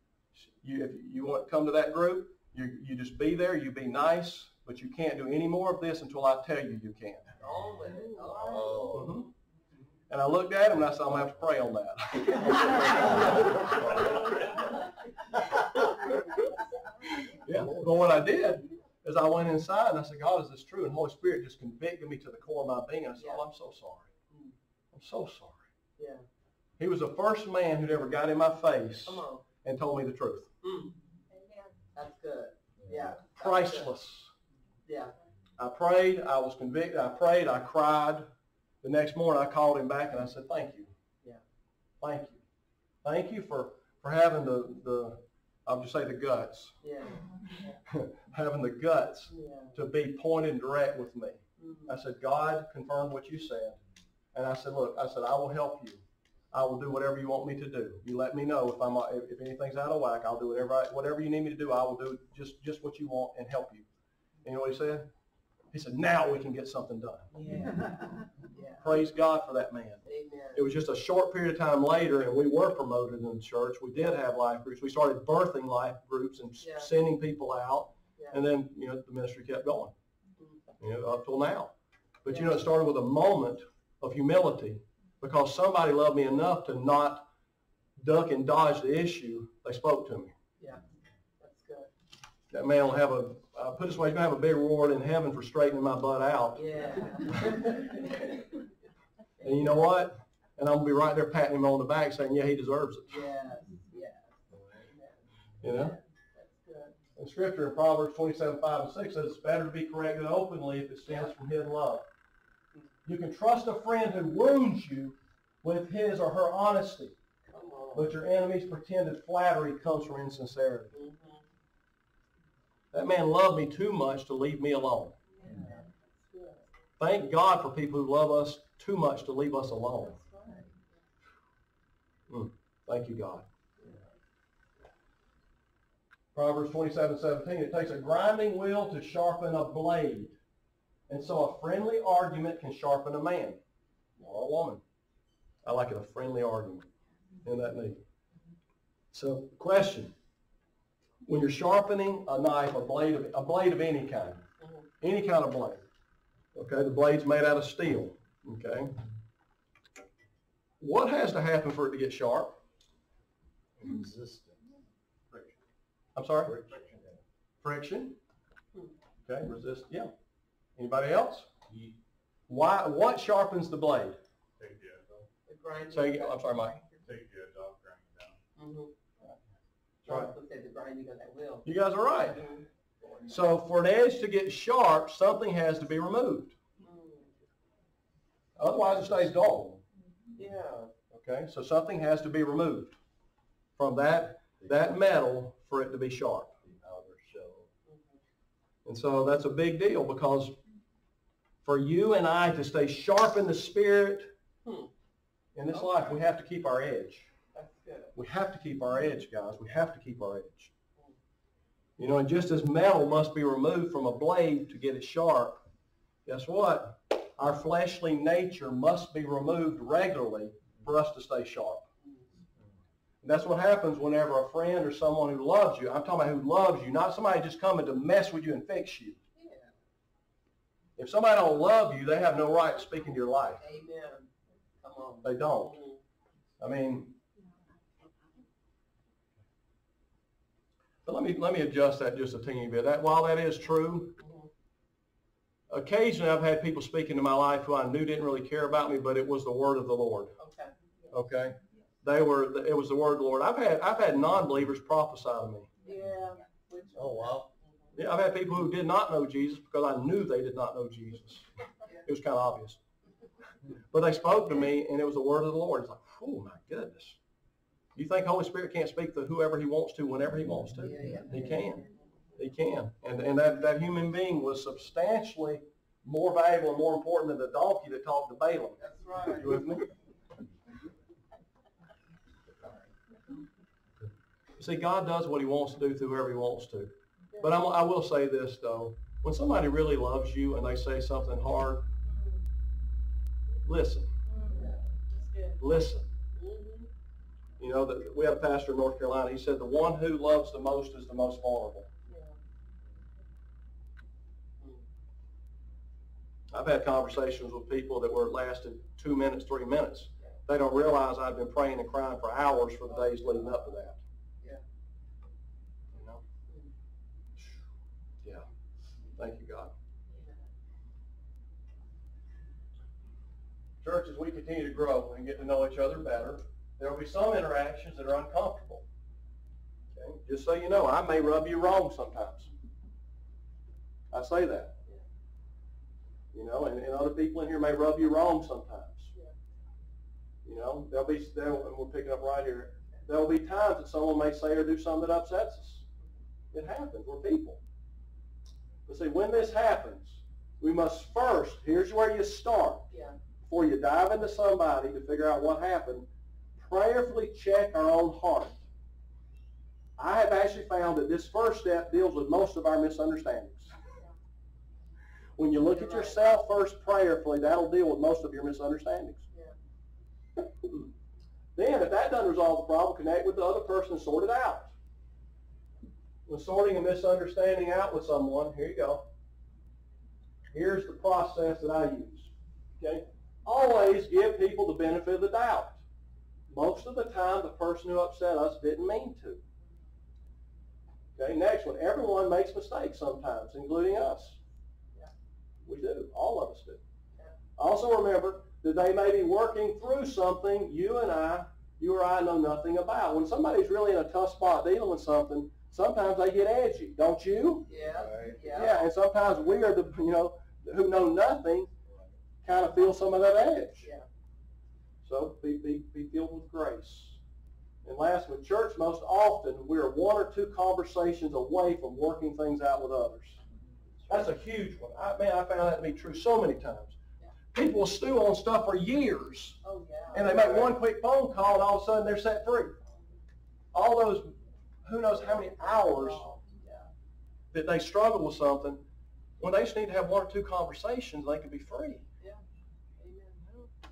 You, if you want to come to that group, you, you just be there, you be nice, but you can't do any more of this until I tell you you can. On with it. All Mhm. And I looked at him and I said, I'm gonna have to pray on that. Yeah, but what I did is I went inside and I said, God, is this true? And Holy Spirit just convicted me to the core of my being. I said, oh, I'm so sorry. I'm so sorry. Yeah. He was the first man who'd ever got in my face and told me the truth. Mm. That's good. Yeah. That's good. Priceless. Yeah. I prayed, I was convicted, I prayed, I cried. The next morning I called him back and I said, thank you. Yeah. Thank you. Thank you for, for having the, the, I'll just say the guts, Yeah. having the guts Yeah. to be pointed and direct with me. Mhm. I said, God confirmed what you said. And I said, look, I said, I will help you. I will do whatever you want me to do. You let me know if I'm, if, if anything's out of whack, I'll do whatever, I, whatever you need me to do, I will do just, just what you want and help you. And you know what he said? He said, now we can get something done. Yeah. Yeah. Praise God for that man. It was just a short period of time later, and we were promoted in the church. We did have life groups. We started birthing life groups and Yeah. sending people out, Yeah. and then you know the ministry kept going, Mhm. you know, up till now. But you know, it started with a moment of humility because somebody loved me enough to not duck and dodge the issue. They spoke to me. Yeah, That's good. That man will have a uh, put this way, he's gonna have a big reward in heaven for straightening my butt out. Yeah. And you know what? And I'm gonna be right there patting him on the back, saying, "Yeah, he deserves it." Yes. Yes. You know. In scripture in Proverbs 27, 5 and 6 says it's better to be corrected openly if it stems from hidden love. You can trust a friend who wounds you with his or her honesty, but your enemy's pretended flattery comes from insincerity. Mhm. That man loved me too much to leave me alone. Yeah. Thank God for people who love us too much to leave us alone. Thank you, God. Proverbs 27, 17, it takes a grinding wheel to sharpen a blade. And so a friendly argument can sharpen a man or a woman. I like it, a friendly argument. Isn't that neat? So, question. When you're sharpening a knife, a blade of, a blade of any kind, Mhm. any kind of blade, okay, the blade's made out of steel, okay? What has to happen for it to get sharp? Resistance. Friction. I'm sorry? Friction. Friction. Hmm. Okay, resist, yeah. Anybody else? Why, what sharpens the blade? Take the edge off. The grinding. Say again, I'm sorry, Mike. Take the edge off, grind it down. Mhm. Right. I was gonna say the grinding that wheel. You guys are right. Mhm. So for an edge to get sharp, something has to be removed. Mm. Otherwise it stays dull. Yeah. Okay, so something has to be removed from that, that metal for it to be sharp. The outer shell. And so that's a big deal because for you and I to stay sharp in the spirit Hmm. in this life, we have to keep our edge. We have to keep our edge, guys. We have to keep our edge. You know, and just as metal must be removed from a blade to get it sharp, guess what? Our fleshly nature must be removed regularly for us to stay sharp. That's what happens whenever a friend or someone who loves you, I'm talking about who loves you, not somebody just coming to mess with you and fix you. Yeah. If somebody don't love you, they have no right to speak into your life. Amen. Come on. They don't. I mean, but let me, let me adjust that just a teeny bit. That, while that is true, occasionally I've had people speak into my life who I knew didn't really care about me, but it was the word of the Lord. Okay. Okay? They were, it was the word of the Lord. I've had, I've had non-believers prophesy to me. Yeah. Oh, wow. Yeah, I've had people who did not know Jesus because I knew they did not know Jesus. It was kind of obvious. But they spoke to me and it was the word of the Lord. It's like, oh my goodness. You think Holy Spirit can't speak to whoever he wants to whenever he wants to? Yeah, yeah. He can. He can. And, and that, that human being was substantially more valuable and more important than the donkey that talked to Balaam. That's right. You with me? See, God does what he wants to do through whoever he wants to. But I'm, I will say this though, when somebody really loves you and they say something hard, listen, listen. You know, that we had a pastor in North Carolina, he said, the one who loves the most is the most vulnerable. I've had conversations with people that were lasted two minutes, three minutes. They don't realize I've been praying and crying for hours for the days leading up to that. Yeah. You know? Yeah. Thank you, God. Church, as we continue to grow and get to know each other better, there will be some interactions that are uncomfortable. Okay? Just so you know, I may rub you wrong sometimes. I say that. You know, and, and other people in here may rub you wrong sometimes. You know, there'll be, there'll, and we're picking up right here, there'll be times that someone may say or do something that upsets us. It happens. We're people. But see, when this happens, we must first, here's where you start. Yeah. Before you dive into somebody to figure out what happened, prayerfully check our own heart. I have actually found that this first step deals with most of our misunderstandings. When you look at yourself first prayerfully, that'll deal with most of your misunderstandings. then, if that doesn't resolve the problem, connect with the other person and sort it out. When sorting a misunderstanding out with someone, here you go. Here's the process that I use. Okay? Always give people the benefit of the doubt. Most of the time, the person who upset us didn't mean to. Okay, next one. Everyone makes mistakes sometimes, including us. Yeah. We do. All of us do. Also remember that they may be working through something you and I, you or I know nothing about. When somebody's really in a tough spot dealing with something, sometimes they get edgy, don't you? Yeah, Yeah, yeah. and sometimes we are the, you know, who know nothing, kind of feel some of that edge. Yeah. So be, be, be filled with grace. And last, with church, most often we are one or two conversations away from working things out with others. That's a huge one. I, man, I found that to be true so many times. People stew on stuff for years, Oh, yeah. and they make one quick phone call, and all of a sudden they're set free. All those, who knows how many hours oh, Yeah. that they struggle with something, when they just need to have one or two conversations, they can be free.